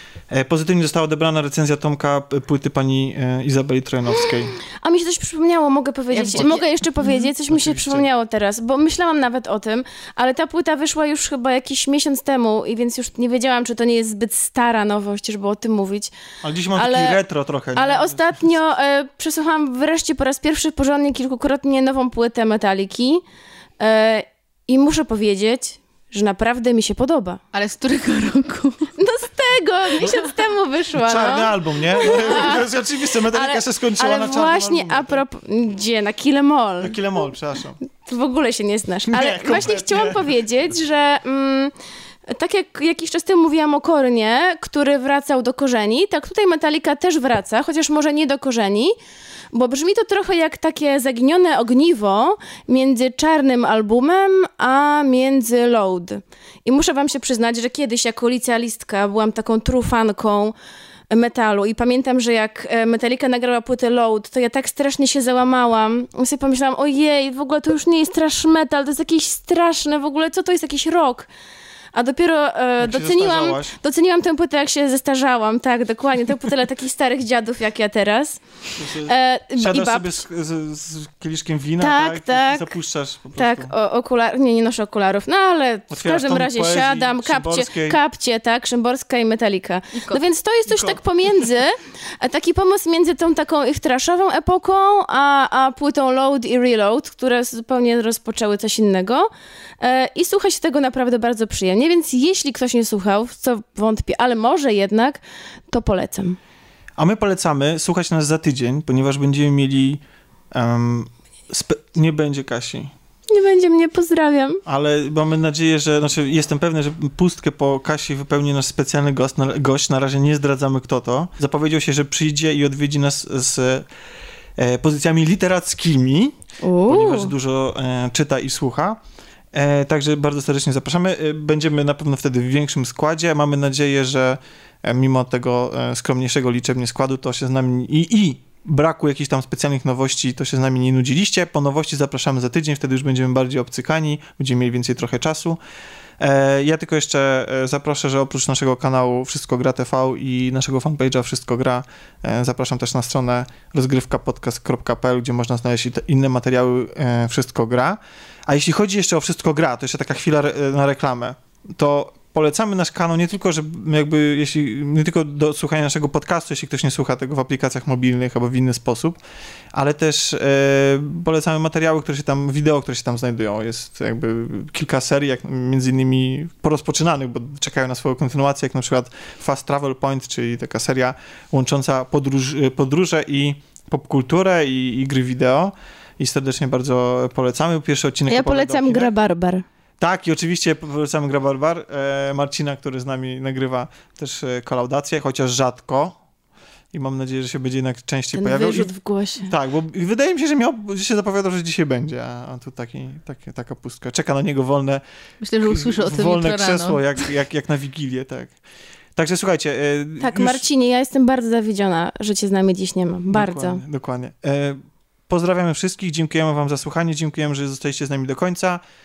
pozytywnie została odebrana recenzja Tomka płyty pani e, Izabeli Trojanowskiej. A mi się coś przypomniało, mogę powiedzieć. Ja- mogę jeszcze powiedzieć, coś mi się przypomniało teraz, bo myślałam nawet o tym, ale ta płyta wyszła już chyba jakiś miesiąc temu i więc już nie wiedziałam, czy to nie jest zbyt stara nowość, żeby o tym mówić. Ale dziś mam Ale- taki retro trochę. nie? Ale ostatnio e, przesłuchałam wreszcie po raz pierwszy porządnie kilkukrotnie nową płytę Metaliki e, i muszę powiedzieć, że naprawdę mi się podoba. Ale z którego roku? No z tego, miesiąc temu wyszła, Czarny no. album, nie? To jest oczywiste, Metallica się skończyła Ale na czarnym właśnie albumie. a propos... Gdzie? Na Kill Em All. Na Kilemol, przepraszam. Ty w ogóle się nie znasz. Nie, Ale właśnie chciałam powiedzieć, że mm, tak jak jakiś czas temu mówiłam o Kornie, który wracał do korzeni, tak tutaj Metallica też wraca, chociaż może nie do korzeni, bo brzmi to trochę jak takie zaginione ogniwo między czarnym albumem, a między Load. I muszę wam się przyznać, że kiedyś jako licealistka byłam taką trufanką metalu i pamiętam, że jak e, Metallica nagrała płytę Load, to ja tak strasznie się załamałam. I sobie pomyślałam, ojej, w ogóle to już nie jest trash metal, to jest jakieś straszne, w ogóle co to jest jakiś rock? A dopiero e, doceniłam, doceniłam tę płytę, jak się zestarzałam, tak, dokładnie, tę płytę dla takich starych dziadów jak ja teraz. E, I Siadasz sobie z, z, z kieliszkiem wina, Tak, tak? tak. I zapuszczasz po prostu. Tak, o, okular... nie, nie noszę okularów, no ale w każdym razie siadam, kapcie, kapcie, tak, Szymborska i kot. No więc to jest coś tak pomiędzy, taki pomost między tą taką ich traszową epoką, a, a płytą Load i Reload, które zupełnie rozpoczęły coś innego. E, I słucha się tego naprawdę bardzo przyjemnie, więc jeśli ktoś nie słuchał, co wątpię, ale może jednak, to polecam. A my polecamy słuchać nas za tydzień, ponieważ będziemy mieli... spe- nie będzie Kasi. Nie będzie mnie, pozdrawiam. Ale mamy nadzieję, że, znaczy jestem pewny, że pustkę po Kasi wypełni nasz specjalny gość. Na, gość. na razie nie zdradzamy kto to. Zapowiedział się, że przyjdzie i odwiedzi nas z e, pozycjami literackimi, Uuu. ponieważ dużo e, czyta i słucha. E, także bardzo serdecznie zapraszamy. E, będziemy na pewno wtedy w większym składzie. Mamy nadzieję, że e, mimo tego e, skromniejszego liczebnie składu, to się z nami i, i braku jakichś tam specjalnych nowości, to się z nami nie nudziliście. Po nowości zapraszamy za tydzień, wtedy już będziemy bardziej obcykani, będziemy mieli więcej trochę czasu. E, Ja tylko jeszcze e, zaproszę, że oprócz naszego kanału Wszystko Gra TV i naszego fanpage'a Wszystko Gra, e, zapraszam też na stronę rozgrywkapodcast.pl, gdzie można znaleźć inne materiały Wszystko Gra. A jeśli chodzi jeszcze o Wszystko Gra, to jeszcze taka chwila na reklamę, to polecamy nasz kanał nie tylko, że jakby, jeśli, nie tylko do słuchania naszego podcastu, jeśli ktoś nie słucha tego w aplikacjach mobilnych albo w inny sposób, ale też e, polecamy materiały, które się tam, wideo, które się tam znajdują. Jest jakby kilka serii, jak między innymi porozpoczynanych, bo czekają na swoją kontynuację, jak na przykład Fast Travel Point, czyli taka seria łącząca podróż, podróże i popkulturę i, i gry wideo. I serdecznie bardzo polecamy. Pierwszy odcinek Ja polecam. Gra Barbar. Tak, i oczywiście polecamy Gra Barbar. E, Marcina, który z nami nagrywa też e, kolaudację, chociaż rzadko. I mam nadzieję, że się będzie jednak częściej Ten pojawiał. Wyrzut w głosie. tak, bo wydaje mi się, że miał, że się zapowiadał, że dzisiaj będzie, a, a tu taki, taki, taka pustka. Czeka na niego wolne, Myślę, że usłyszę o tym wolne krzesło, jak, jak, jak na Wigilię, tak. Także słuchajcie. E, Tak, już- Marcinie, ja jestem bardzo zawiedziona, że cię z nami dziś nie ma. Bardzo. Dokładnie. dokładnie. E, pozdrawiamy wszystkich, dziękujemy wam za słuchanie, dziękujemy, że zostaliście z nami do końca.